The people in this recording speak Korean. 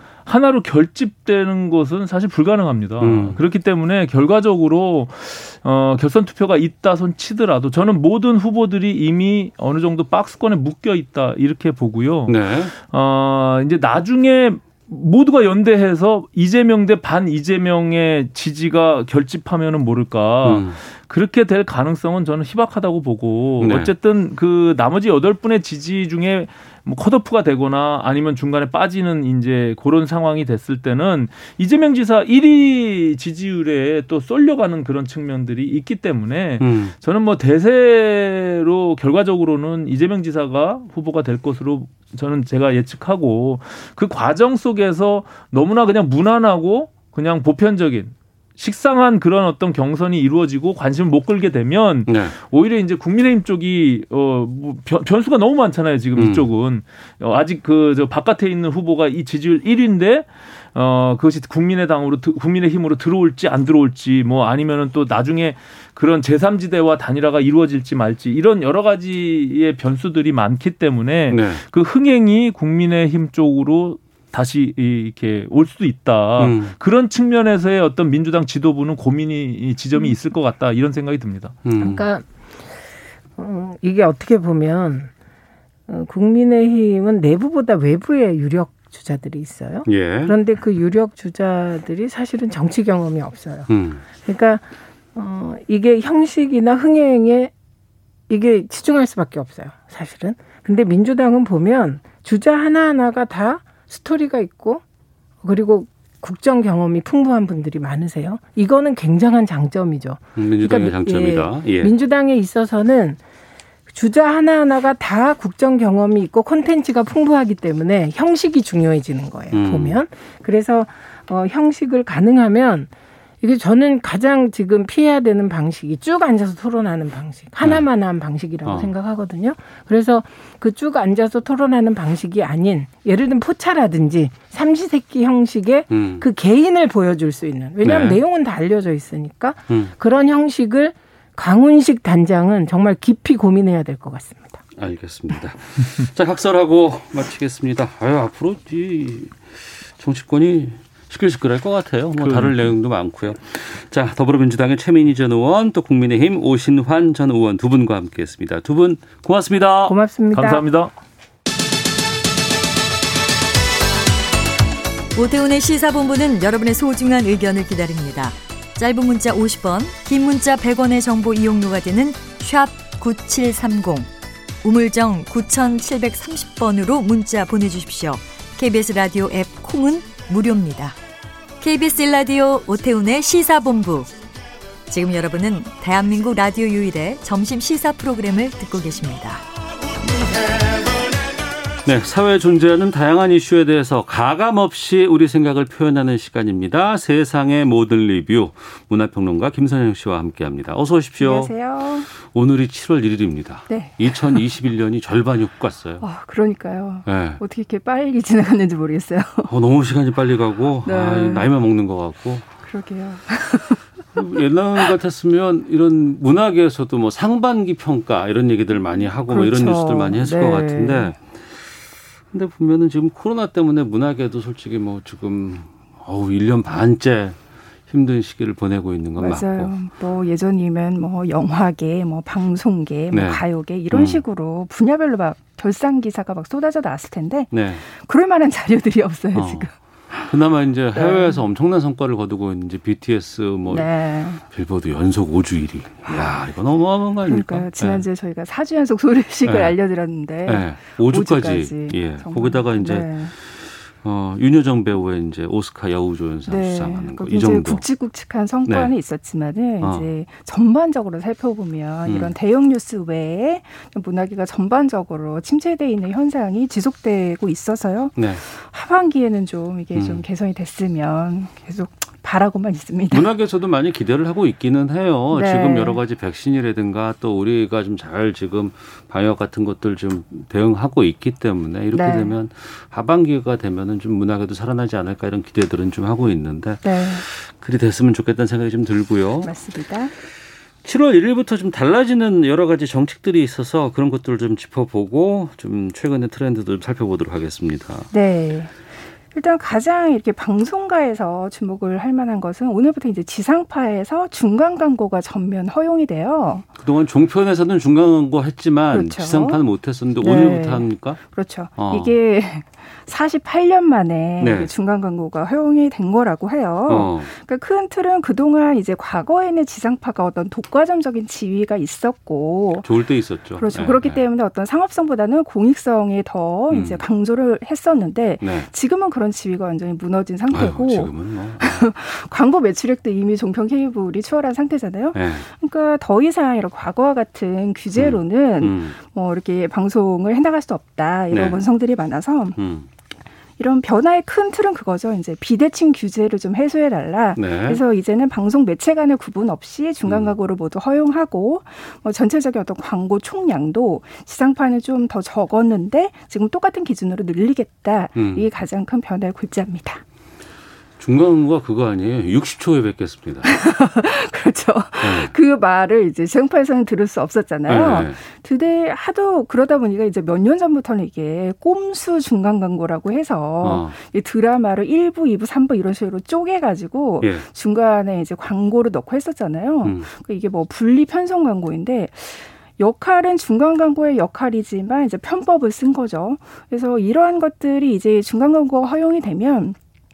하나로 결집되는 것은 사실 불가능합니다. 음. 그렇기 때문에 결과적으로 어, 결선 투표가 있다 손 치더라도 저는 모든 후보들이 이미 어느 정도 박스권에 묶여 있다 이렇게 보고요. 네. 어, 이제 나중에 모두가 연대해서 이재명 대 반 이재명의 지지가 결집하면은 모를까. 음. 그렇게 될 가능성은 저는 희박하다고 보고 네. 어쨌든 그 나머지 여덟 분의 지지 중에 뭐 컷오프가 되거나 아니면 중간에 빠지는 이제 그런 상황이 됐을 때는 이재명 지사 1위 지지율에 또 쏠려가는 그런 측면들이 있기 때문에 음. 저는 뭐 대세로 결과적으로는 이재명 지사가 후보가 될 것으로 저는 제가 예측하고 그 과정 속에서 너무나 그냥 무난하고 그냥 보편적인 식상한 그런 어떤 경선이 이루어지고 관심을 못 끌게 되면 네. 오히려 이제 국민의힘 쪽이 어뭐 변수가 너무 많잖아요 지금 음. 이쪽은 어, 아직 그 저 바깥에 있는 후보가 이 지지율 1위인데 어 그것이 국민의당으로 드- 국민의힘으로 들어올지 안 들어올지 뭐 아니면은 또 나중에 그런 제3지대와 단일화가 이루어질지 말지 이런 여러 가지의 변수들이 많기 때문에 네. 그 흥행이 국민의힘 쪽으로 다시 이- 이렇게 올 수도 있다. 음. 그런 측면에서의 어떤 민주당 지도부는 고민이 이 지점이 있을 것 같다 이런 생각이 듭니다. 음. 그러니까 어, 이게 어떻게 보면 어, 국민의힘은 내부보다 외부에 유력 주자들이 있어요. 예. 그런데 그 유력 주자들이 사실은 정치 경험이 없어요. 음. 그러니까 어, 이게 형식이나 흥행에 이게 치중할 수밖에 없어요. 사실은. 근데 민주당은 보면 주자 하나하나가 다 스토리가 있고 그리고 국정 경험이 풍부한 분들이 많으세요. 이거는 굉장한 장점이죠. 음, 민주당의 그러니까 장점이다. 예. 민주당에 있어서는 주자 하나하나가 다 국정 경험이 있고 콘텐츠가 풍부하기 때문에 형식이 중요해지는 거예요. 음. 보면. 그래서 어, 형식을 가능하면 이게 저는 가장 지금 피해야 되는 방식이 쭉 앉아서 토론하는 방식. 하나만 한 방식이라고 어. 생각하거든요. 그래서 그 쭉 앉아서 토론하는 방식이 아닌 예를 들면 포차라든지 삼시세끼 형식의 음. 그 개인을 보여줄 수 있는. 왜냐하면 네. 내용은 다 알려져 있으니까 음. 그런 형식을 강훈식 단장은 정말 깊이 고민해야 될 것 같습니다. 알겠습니다. 자, 각설하고 마치겠습니다. 아유, 앞으로 이 정치권이 시끌시끌할 것 같아요. 뭐 그- 다룰 내용도 많고요. 자, 더불어민주당의 최민희 전 의원 또 국민의힘 오신환 전 의원 두 분과 함께했습니다. 두 분 고맙습니다. 고맙습니다. 감사합니다. 오태훈의 시사본부는 여러분의 소중한 의견을 기다립니다. 짧은 문자 50원, 긴 문자 100원의 정보 이용료가 되는 샵 9730, 우물정 9730번으로 문자 보내주십시오. KBS 라디오 앱 콩은 무료입니다. KBS 라디오 오태훈의 시사본부. 지금 여러분은 대한민국 라디오 유일의 점심 시사 프로그램을 듣고 계십니다. 네, 사회에 존재하는 다양한 이슈에 대해서 가감 없이 우리 생각을 표현하는 시간입니다. 세상의 모든 리뷰 문화평론가 김선영 씨와 함께합니다. 어서 오십시오. 안녕하세요. 오늘이 7월 1일입니다. 네. 2021년이 절반이 훅 갔어요. 아, 그러니까요. 네. 어떻게 이렇게 빨리 지나갔는지 모르겠어요. 어, 너무 시간이 빨리 가고 네. 아, 나이만 먹는 것 같고 그러게요. 옛날 같았으면 이런 문학에서도 뭐 상반기 평가 이런 얘기들 많이 하고 뭐 이런 그렇죠. 뉴스들 많이 했을 것 네. 같은데 근데 보면은 지금 코로나 때문에 문학에도 솔직히 뭐 지금 어우 1년 반째 힘든 시기를 보내고 있는 건 맞아요. 맞고 뭐 예전이면 뭐 영화계, 뭐 방송계, 뭐 네. 가요계 이런 음. 식으로 분야별로 막 결산 기사가 막 쏟아져 나왔을 텐데 네. 그럴 만한 자료들이 없어요 어. 지금. 그나마 이제 해외에서 엄청난 성과를 거두고 이제 BTS 뭐 네. 빌보드 연속 5주 1위. 야, 이건 어마어마한 거 아닙니까? 그러니까요. 지난주에 저희가 4주 연속 소식을 네. 알려드렸는데 네. 5주까지. 오주까지. 예. 정말. 거기다가 이제 네. 어, 윤여정 배우의 이제 오스카 여우조연상 네. 수상하는 거. 그이 굉장히 정도. 굵직굵직한 성과는 네. 있었지만은 어. 이제 전반적으로 살펴보면 음. 이런 대형 뉴스 외에 문화계가 전반적으로 침체돼 있는 현상이 지속되고 있어서요. 네. 하반기에는 좀 이게 음. 좀 개선이 됐으면 계속 바라고만 있습니다. 문학에서도 많이 기대를 하고 있기는 해요. 네. 지금 여러 가지 백신이라든가 또 우리가 좀 잘 지금 방역 같은 것들 좀 대응하고 있기 때문에 이렇게 네. 되면 하반기가 되면은 좀 문학에도 살아나지 않을까 이런 기대들은 좀 하고 있는데 네, 그리 됐으면 좋겠다는 생각이 좀 들고요. 맞습니다. 7월 1일부터 좀 달라지는 여러 가지 정책들이 있어서 그런 것들을 좀 짚어보고 좀 최근의 트렌드도 좀 살펴보도록 하겠습니다. 네. 일단 가장 이렇게 방송가에서 주목을 할 만한 것은 오늘부터 이제 지상파에서 중간 광고가 전면 허용이 돼요. 그동안 종편에서는 중간 광고 했지만 그렇죠. 지상파는 못 했었는데 네. 오늘부터 합니까? 그렇죠. 어. 이게 48년 만에 네. 중간 광고가 허용이 된 거라고 해요. 어. 그러니까 큰 틀은 그동안 이제 과거에는 지상파가 어떤 독과점적인 지위가 있었고 좋을 때 있었죠. 그렇죠. 네, 그렇기 네. 때문에 어떤 상업성보다는 공익성에 더 음. 이제 강조를 했었는데 네. 지금은 그런 지위가 완전히 무너진 상태고 지금은 뭐. 광고 매출액도 이미 종편 케이블이 추월한 상태잖아요. 네. 그러니까 더 이상 이런 과거와 같은 규제로는 음. 뭐 이렇게 방송을 해나갈 수 없다 이런 네. 원성들이 많아서 음. 이런 변화의 큰 틀은 그거죠. 이제 비대칭 규제를 좀 해소해 달라. 네. 그래서 이제는 방송 매체 간의 구분 없이 중간 음. 광고를 모두 허용하고 뭐 전체적인 어떤 광고 총량도 지상파는 좀 더 적었는데 지금 똑같은 기준으로 늘리겠다. 음. 이게 가장 큰 변화의 골자입니다. 중간 광고가 그거 아니에요? 60초에 뵙겠습니다. 그렇죠. 네. 그 말을 이제 지상파에서는 들을 수 없었잖아요. 네, 네. 근데 하도 그러다 보니까 이제 몇 년 전부터는 이게 꼼수 중간 광고라고 해서 어. 이 드라마를 1부, 2부, 3부 이런 식으로 쪼개가지고 예. 중간에 이제 광고를 넣고 했었잖아요. 음. 그 이게 뭐 분리 편성 광고인데 역할은 중간 광고의 역할이지만 이제 편법을 쓴 거죠. 그래서 이러한 것들이 이제 중간 광고가 허용이 되면